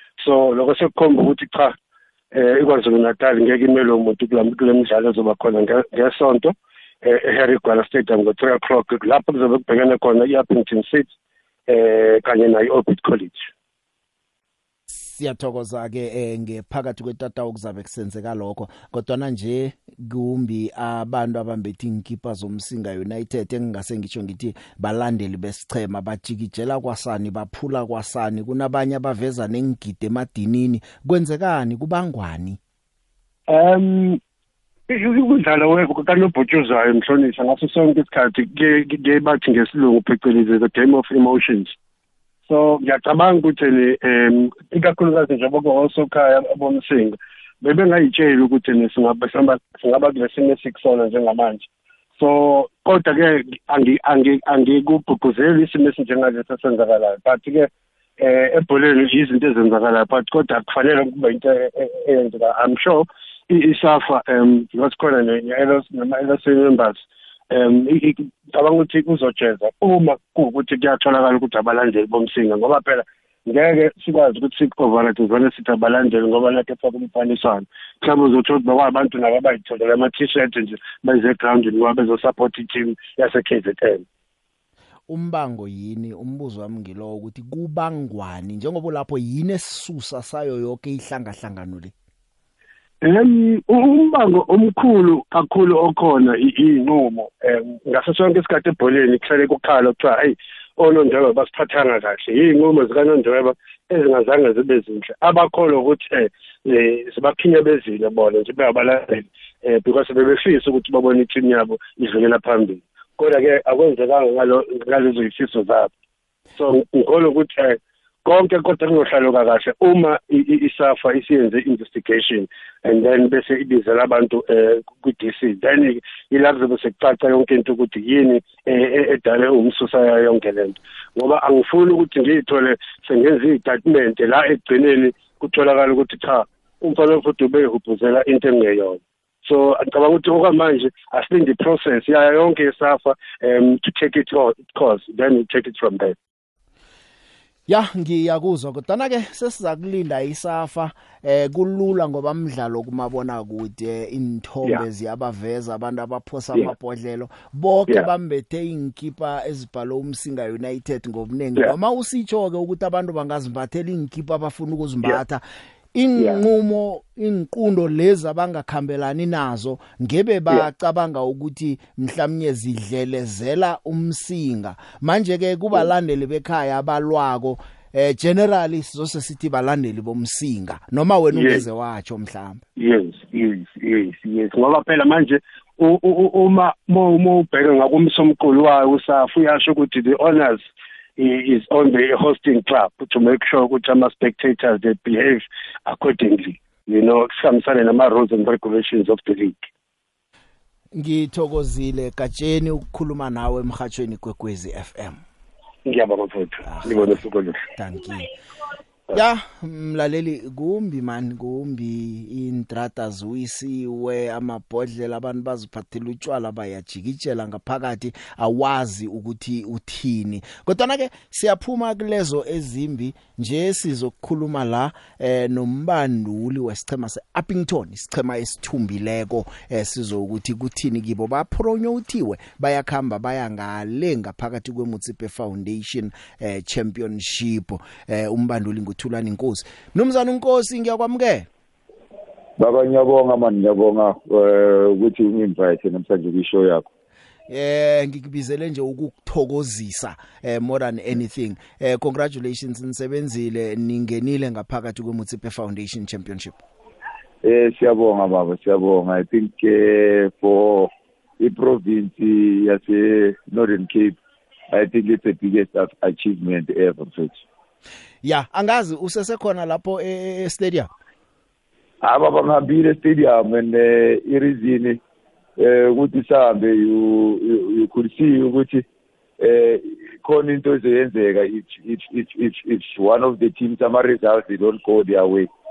so lokho sekukhomba ukuthi cha eh iKwaZulu Natal ngeke imele umuntu kule midlalo ezoba khona nge- ngesonto. Eh eHarry Gwala Stadium ngo-3 o'clock lapho kuzobe kubhekene khona i-Uppington City eh kanye nayo i-Orbit College. Siyathokoza ke eh, ngephakathi kwetata okuzabe kusenzeka lokho. Kodwa na nje kumbi abantu abambethi inkipa zomsinga United engingase ngisho ngithi balandeli besichema bajikijela kwasani baphula kwasani kunabanye abaveza nengigide emadinini. Kwenzekani? Kubangwani? Um ukudlala wekho kanobhutshuzwayo mhlonishwa ngaso sonke isikhathi ke ke bathi ngesilungu phecelezi the game of emotions. So ngiyacabanga ukuthi ni um ikakhulukazi njengoba kwawosokhaya abomsinga bebengayitsheli ukuthi ni singaba singaba singaba kule simo esikusona njengamanje so kodwa ke angi angi angikubhuguzeli isimo esinjengalesi esenzakalayo but ke eh ebholeni izinto ezenzakalayo but kodwa kufanele kube into e- e- eyenzeka i'm sure i- isafa um ngosikhona ne-LS nama-LS members um ngicabanga ukuthi kuzojeza uma kuwukuthi kuyatholakala ukuthi abalandeli bomsinga ngoba phela ngeke sikwazi ukuthi sikuoverate vele sithi abalandeli ngoba nakho efaka umfaniswano. Mhlawumbe uzothola ukuthi bakwabantu nabo abayitholele ama-t-shirt nje beze egrawundini ngoba bezosupport i-team yase-k z n. Umbango yini? Umbuzo wami ngilo ukuthi kubangwani? Njengoba lapho yini esisusa sayo yonke ihlangahlangano le? Um umbango omkhulu kakhulu okhona iy'nqumo um ngaso sonke isikhathi ebholeni kuhlale kukhala kuthiwa hayi onondweba basiphathanga kahle iy'nqumo zikanondweba ezingazange zibe zinhle. Abakholwa ukuthi um eh, zibaphinyabezile bona nje beyabalandeli um because bebefisa ukuthi babone ithimu yabo idlulela phambili. Kodwa-ke akwenzekanga ngalezo yifiso zabo. So ngikholwa ukuthi um konke kodwa kuzohlaluka kahle uma isafa isiyenze investigation and then bese ibizela abantu eh ku-DC then yilapho zobe sekucaca yonke into ukuthi yini edale umsusa yonke lento ngoba angifuni ukuthi ngiyithole sengenza iy'tatimende la ekugcineni kutholakala ukuthi cha umfana futhi ubehubhuzela into engeyona. So ngicabanga ukuthi okwamanje asilinde i-process yayo yonke yesafa um to take it course then we take it from there. Ya ngiyakuzwa kodwa ke sesiza kulinda isafa eh kulula ngoba umdlalo kumabona kude inthombe ziyabaveza abantu abaphosa amabhodlelo. Bonke bambethe inkipa ezibhalwe umsinga United ngobuningi noma usitsho ke ukuthi abantu bangazimbathela inkipa abafuna ukuzimbatha inqumo inqundo lezi abangakhambelani nazo ngebe bacabanga ukuthi mhlawumnye zidlelezela umsinga. Manje ke kubalandeli bekhaya abalwako eh generally sizose sithi balandeli bomsinga noma wena ungeze watsho mhlawumbe? Yes yes yes yes ngoba phela manje uma uma ubheka ngakumsomqulu wayo usafu uyasho ukuthi the honors is on the hosting club to make sure ukuthi ama-spectators they behave accordingly you know sihambisane nama-rules and regulations of the league. Ngithokozile gatsheni ukukhuluma nawe emhathweni kwekwezi FM ngiyabonga mfowethu. Ngibona usuku oluhle thank you. Ya mlaleli kumbi man kumbi. Intrata ziwisiwe amabhodlela abantu baziphathela utshwala bayajikijela ngaphakathi awazi ukuthi uthini. Kodwa ke siyaphuma kulezo ezimbi nje sizokukhuluma la eh nombanduli wesichema seUppington isichema esithumbileko eh sizokuthi kuthini kibo. Bapronyothiwe bayakhamba baya ngale ngaphakathi kweMutsipe Foundation eh championship. Eh umbanduli nguthulani inkosi mnumzana unkosi ngiyakwamukela. Baba ngiyabonga mani ngiyabonga ukuthi unginvite namhlanje kwishow yakho. Eh ngikubizele nje ukukuthokozisa eh more than anything. Eh congratulations nisebenzile ningenile ngaphakathi kweMutsipe Foundation Championship. Eh siyabonga baba siyabonga. I think uh, for iprovince yase Northern Cape i think it's the biggest achievement ever mfethu ya angazi usesekhona lapho e stadium? Aba bangihambile stadium and uh, ireason eh ukuthi sihambe you you could see ukuthi eh khona into ezoyenzeka if if if if if one of the teams ama results they don't go their way.